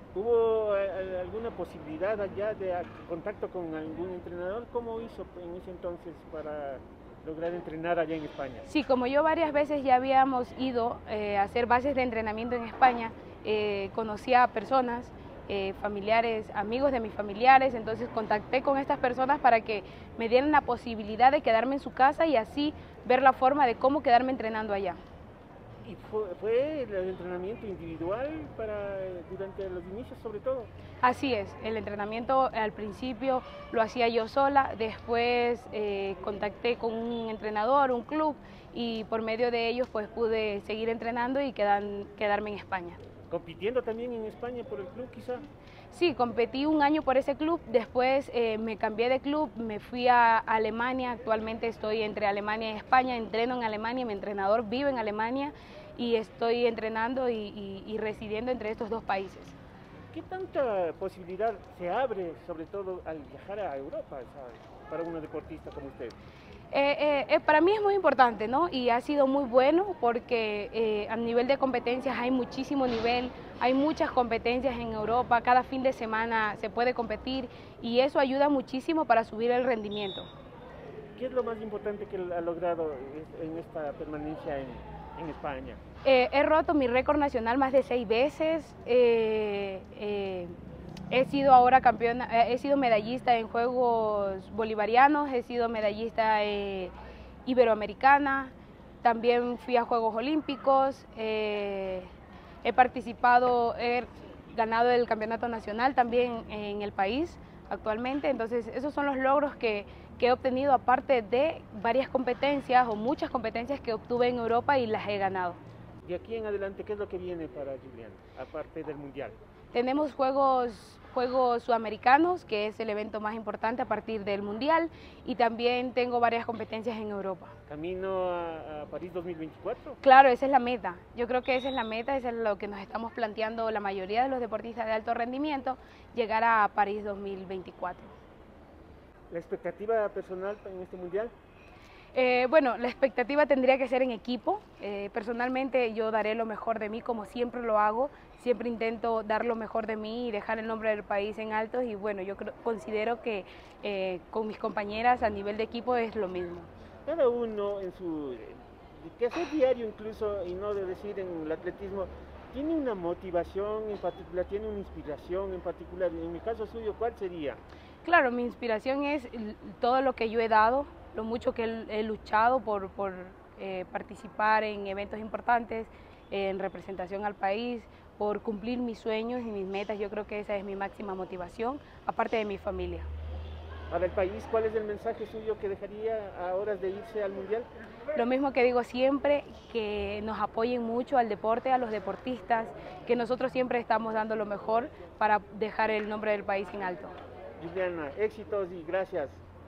¿Hubo eh, alguna posibilidad allá de contacto con algún entrenador? ¿Cómo hizo en ese entonces para lograr entrenar allá en España? Sí, como yo varias veces ya habíamos ido eh, a hacer bases de entrenamiento en España, eh, conocí a personas, eh, familiares, amigos de mis familiares, entonces contacté con estas personas para que me dieran la posibilidad de quedarme en su casa y así ver la forma de cómo quedarme entrenando allá. ¿Y fue, fue el entrenamiento individual para, durante los inicios sobre todo? Así es, el entrenamiento al principio lo hacía yo sola, después eh, contacté con un entrenador, un club y por medio de ellos pues pude seguir entrenando y quedan, quedarme en España. ¿Compitiendo también en España por el club quizá? Sí, competí un año por ese club, después eh, me cambié de club, me fui a Alemania, actualmente estoy entre Alemania y España, entreno en Alemania, mi entrenador vive en Alemania y estoy entrenando y, y, y residiendo entre estos dos países. ¿Qué tanta posibilidad se abre, sobre todo al viajar a Europa, ¿sabes? para una deportista como usted? Eh, eh, para mí es muy importante, ¿no? Y ha sido muy bueno porque eh, a nivel de competencias hay muchísimo nivel, hay muchas competencias en Europa, cada fin de semana se puede competir y eso ayuda muchísimo para subir el rendimiento. ¿Qué es lo más importante que ha logrado en esta permanencia en, en España? He roto mi récord nacional más de seis veces. He sido ahora campeona, he sido medallista en Juegos Bolivarianos, he sido medallista eh, iberoamericana, también fui a Juegos Olímpicos, eh, he participado, he ganado el campeonato nacional también en el país actualmente, entonces esos son los logros que, que he obtenido aparte de varias competencias o muchas competencias que obtuve en Europa y las he ganado. De aquí en adelante, ¿qué es lo que viene para Julián, aparte del Mundial? Tenemos Juegos Juegos Sudamericanos, que es el evento más importante a partir del Mundial, y también tengo varias competencias en Europa. ¿Camino a, a, París 2024? Claro, esa es la meta. Yo creo que esa es la meta, eso es lo que nos estamos planteando la mayoría de los deportistas de alto rendimiento, llegar a París 2024. ¿La expectativa personal en este Mundial? Eh, bueno, la expectativa tendría que ser en equipo. Eh, personalmente yo daré lo mejor de mí como siempre lo hago. Siempre intento dar lo mejor de mí y dejar el nombre del país en alto y bueno, yo creo, considero que eh, con mis compañeras a nivel de equipo es lo mismo. Cada uno en su que hacer diario incluso y no de decir en el atletismo tiene una motivación en particular, tiene una inspiración en particular. En mi caso suyo, ¿cuál sería? Claro, mi inspiración es todo lo que yo he dado, lo mucho que he luchado por, por eh, participar en eventos importantes, en representación al país, por cumplir mis sueños y mis metas. Yo creo que esa es mi máxima motivación, aparte de mi familia. Para el país, ¿cuál es el mensaje suyo que dejaría a horas de irse al Mundial? Lo mismo que digo siempre, que nos apoyen mucho al deporte, a los deportistas, que nosotros siempre estamos dando lo mejor para dejar el nombre del país en alto. Juliana, éxitos y gracias.